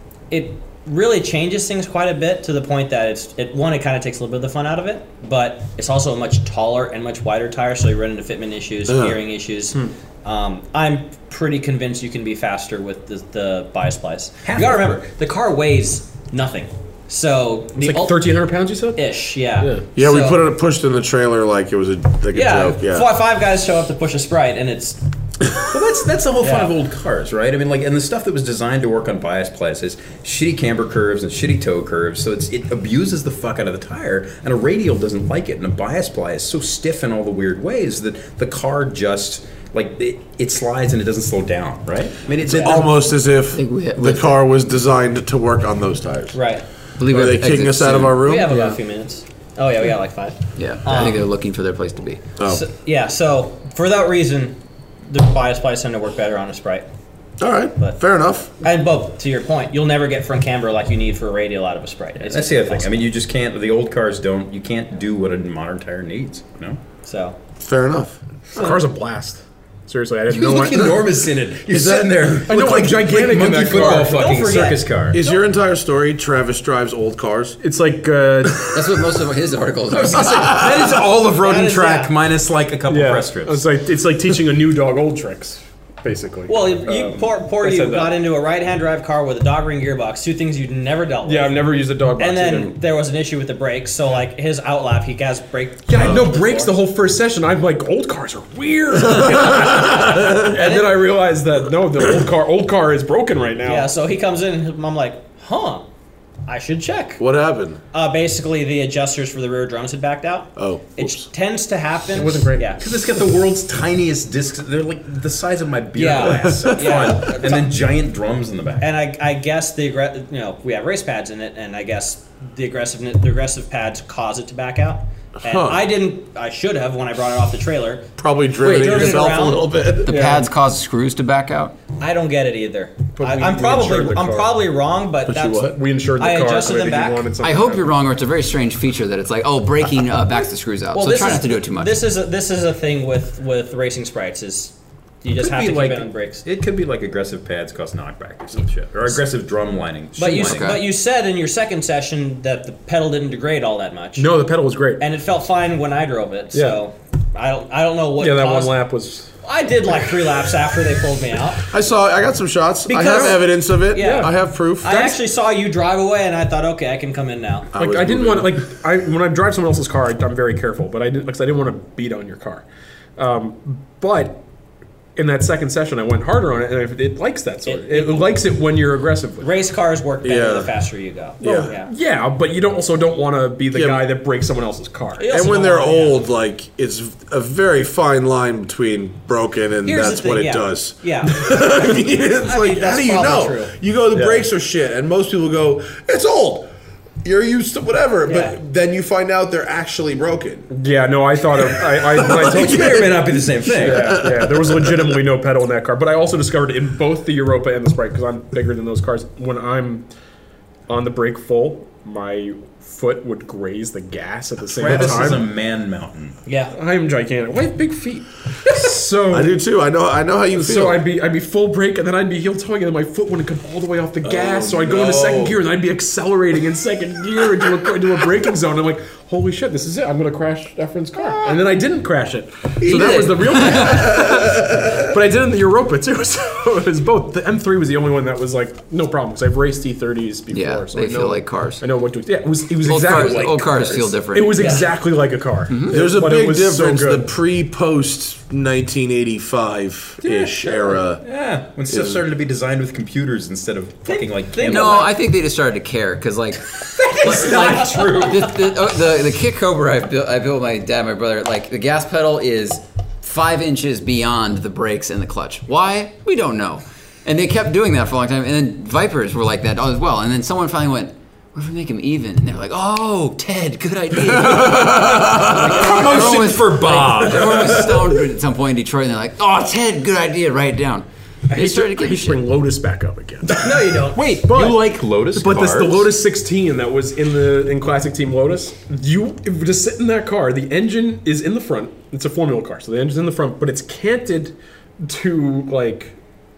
it really changes things quite a bit to the point that it's it one. It kind of takes a little bit of the fun out of it, but it's also a much taller and much wider tire, so you run into fitment issues, Ugh. gearing issues. Hmm. Um, I'm pretty convinced you can be faster with the, the bias splice. Half you gotta of it. remember, the car weighs nothing. So It's like 1,300 pounds, you said? Ish, yeah. Yeah, we So- put it pushed in the trailer like it was a like yeah, a joke. Yeah. Five, five guys show up to push a sprite, and it's Well, that's that's the whole Yeah. fun of old cars, right? I mean, like, and the stuff that was designed to work on bias plies is shitty camber curves and shitty toe curves, so it's it abuses the fuck out of the tire, and a radial doesn't like it, and a bias ply is so stiff in all the weird ways that the car just like it, it slides and it doesn't slow down, right? I mean, It's almost as if we- the car was designed to work on those tires. Right. Are they kicking us out of our room? We have about a few minutes. Oh yeah, we got like five. Yeah, I think Um, they're looking for their place to be. So- yeah, so for that reason, the bias probably tend to work better on a sprite. All right, but, fair enough. And Bob, to your point, you'll never get front camber like you need for a radial out of a sprite. It's That's the other thing. I impossible. mean, you just can't. The old cars don't. You can't do what a modern tire needs. You know. So. Fair enough. The car's a blast. Seriously, I didn't You know. look enormous in it. You're Is that- sitting there. I know, look I'm gigantic in monkey that football car. Don't fucking forget. circus car. Is your entire story Travis drives old cars? It's like uh, That's what most of his articles I was gonna say, are. that is all of road That and is track that. minus like a couple press strips. It's like it's like teaching a new dog old tricks, basically. Well, you, you poor, poor I you said that. got into a right-hand drive car with a dog ring gearbox, two things you'd never dealt with. yeah, I've never used a dog box. And then either. there was an issue with the brakes, so like his outlap, he has brake. yeah, I had no brakes the whole first session. I'm like, old cars are weird. and then I realized that no, the old car old car is broken right now. Yeah, so he comes in, and I'm like, huh, I should check. What happened? Uh, basically, the adjusters for the rear drums had backed out. Oh, It whoops. tends to happen. It wasn't great. Yeah. Because it's got the world's tiniest discs. They're like the size of my beer Yeah. glass. up Yeah. front, and then giant drums in the back. And I, I guess the aggre- you know we have race pads in it, and I guess the aggressive the aggressive pads cause it to back out. And Huh. I didn't. I should have when I brought it off the trailer. Probably driven Wait, it driven yourself a around? little bit. The pads cause screws to back out. I don't get it either. I, we- I'm we probably insured the I'm car. probably wrong, but, you that's what? we insured the I car. adjusted so them maybe you back. wanted something I hope different. you're wrong, or it's a very strange feature that it's like, oh, braking uh, backs the screws out. so try is, not to do it too much. This is a, this is a thing with with racing sprites is you just Could have be to like- keep it on brakes. It could be like aggressive pads cause knockback or some shit, or aggressive drum lining. But you shoe lining. but you said in your second session that the pedal didn't degrade all that much. No, the pedal was great. and it felt fine when I drove it. So I don't I don't know what. yeah, that one caused- lap was. I did like three laps after they pulled me out. I saw. I got some shots. Because- I have evidence of it. Yeah. I have proof. I actually saw you drive away, and I thought, okay, I can come in now. was Like I didn't moving. want to, like I when I drive someone else's car, I, I'm very careful, but I didn't because I didn't want to beat on your car. Um, but in that second session, I went harder on it, and it, it likes that sort. It, It- it likes it when you're aggressive with. it. Race cars work better Yeah. the faster you go. Yeah. Yeah, but you don't also don't want to be the Yeah. guy that breaks someone else's car. Yeah. And also when don't they're want it, yeah. old, like it's a very fine line between broken and Here's that's the thing, what it yeah. does. Yeah. I mean, it's I like mean, how that's do you probably know? true. You go, the brakes are shit, and most people go, it's old. You're used to whatever, Yeah. but then you find out they're actually broken. Yeah, no, I thought of I, I, when I told you. may or may not be the same thing. Yeah, yeah, there was legitimately no pedal in that car. But I also discovered in both the Europa and the Sprite, because I'm bigger than those cars, when I'm on the brake full, my foot would graze the gas at the same Travis is a time. man mountain. Yeah. I'm gigantic. Why have big feet? So I do too. I know. I know how you feel. So I'd be I'd be full brake and then I'd be heel towing and then my foot wouldn't come all the way off Oh, the gas. so I'd go into no. second gear and I'd be accelerating in second gear into a, into a braking zone. I'm like, holy shit, this is it. I'm gonna crash Efren's Ah. car. And then I didn't crash it. So that did. was the real. but I did it in the Europa too. So it was both. The M3 was the only one that was like no problem because I've raced E30s before. Yeah, so they I know, feel like cars. I know what to. Yeah, it was it was Old exactly cars- like old cars feel different. Mm-hmm. It was exactly like a car. There's a But it big was so difference. good. the pre-post 1985 ish era. Yeah, when stuff started to be designed with computers instead of fucking like they- camera No, lights. I think they just started to care because like that's not true. The, the, oh, the, the kick cobra I built, I built my dad, my brother. Like the gas pedal is five inches beyond the brakes and the clutch. Why? We don't know. And they kept doing that for a long time. And then Vipers were like that as well. And then someone finally went. What if we make them even? And they were like, "Oh, Ted, good idea." Promotion for Bob. everyone was stoned at some point in Detroit, and they're like, "Oh, Ted, good idea. Write it down." They started I getting hate to bring shit. Lotus back up again. No, you don't. Wait, you like Lotus But this, the cars? Lotus 16 that was in the in classic Team Lotus, you if you just sit in that car. The engine is in the front. It's a formula car, so the engine's in the front, but it's canted to like